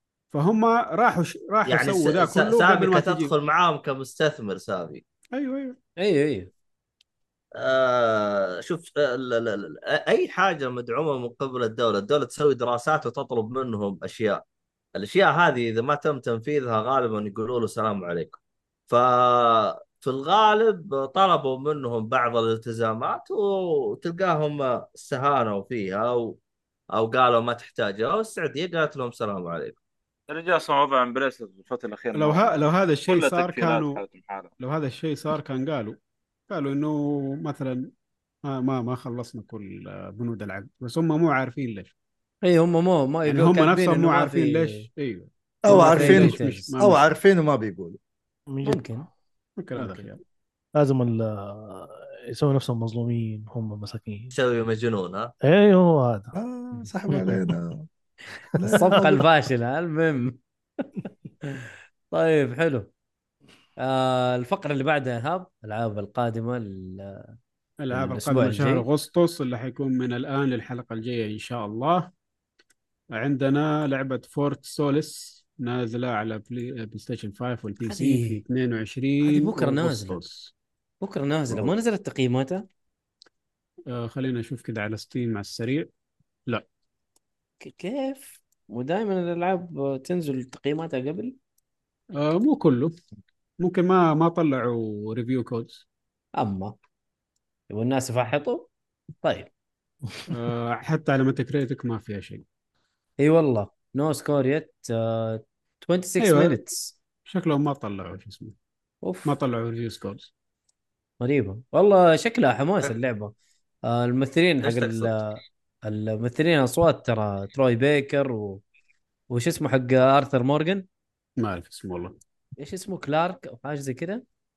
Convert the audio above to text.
فهم راحوا ش... راحوا يعني سووا ذا س- س- كله قبل سابقة ما تجي تدخل معاهم كمستثمر سابي ايوه ايوه اي اي آه شوف آه، لا لا لا اي حاجه مدعومه من قبل الدوله، الدوله تسوي دراسات وتطلب منهم اشياء. الاشياء هذه اذا ما تم تنفيذها غالبا يقولوا له السلام عليكم. ف في الغالب طلبوا منهم بعض الالتزامات وتلقاهم استهانوا فيها و... او قالوا ما تحتاجها والسعوديه قالت لهم السلام عليكم. الرجال صار وضع امبريسر الفتره الاخيره لو ها... لو هذا الشيء كلها صار تكفيرات كانوا حالتهم حالها لو هذا الشيء صار كان قالوا قالوا انه مثلا ما ما, ما خلصنا كل آه، بنود العقد بس هم مو عارفين ليش اي هم مو ما يعني يقول- هم طيب، كاتبين نفسهم إنه مو ما عارفين في- ليش ايوه او ما في عارفين details. مش- ما- او عارفين وما بيقولوا من جد ممكن ممكن هذا ممكن. خيار لازم ال- يسووا نفسهم مظلومين هم مساكين تسوي مجنون ها؟ ايوه هو هذا اه سحب علينا لا، الصفقة الفاشلة المهم طيب حلو آه الفقرة اللي بعدها إيهاب الألعاب القادمة ال- الالعاب الأسبوع القادمه شهر الجاي. اغسطس اللي حيكون من الان للحلقه الجايه ان شاء الله عندنا لعبه فورت سوليس نازله على بلاي آه، بلاي ستيشن 5 والبي سي هذه- في 22 هذه بكرة نازلة. أغسطس. بكرة نازلة ما والله. نزلت تقييماتها آه خلينا نشوف كده على ستيم على السريع ك- كيف ودائما الألعاب تنزل تقييماتها قبل آه مو كله ممكن ما ما طلعوا ريفيو كودز أما والناس يفحطوا طيب آه حتى على متى كريتك ما فيها شيء اي والله نو سكور يت آه، 26 أيوة. مينتس شكلهم ما طلعوا شو اسمه اوف ما طلعوا ريفيو كودز غريبة والله شكلها حماس اللعبة آه، الممثلين حق ايش ال- تقصد؟ الممثلين اصوات ترى تروي بيكر و... وش اسمه حق ارثر مورغان ما اعرف اسمه والله ايش اسمه كلارك او حاجه زي كذا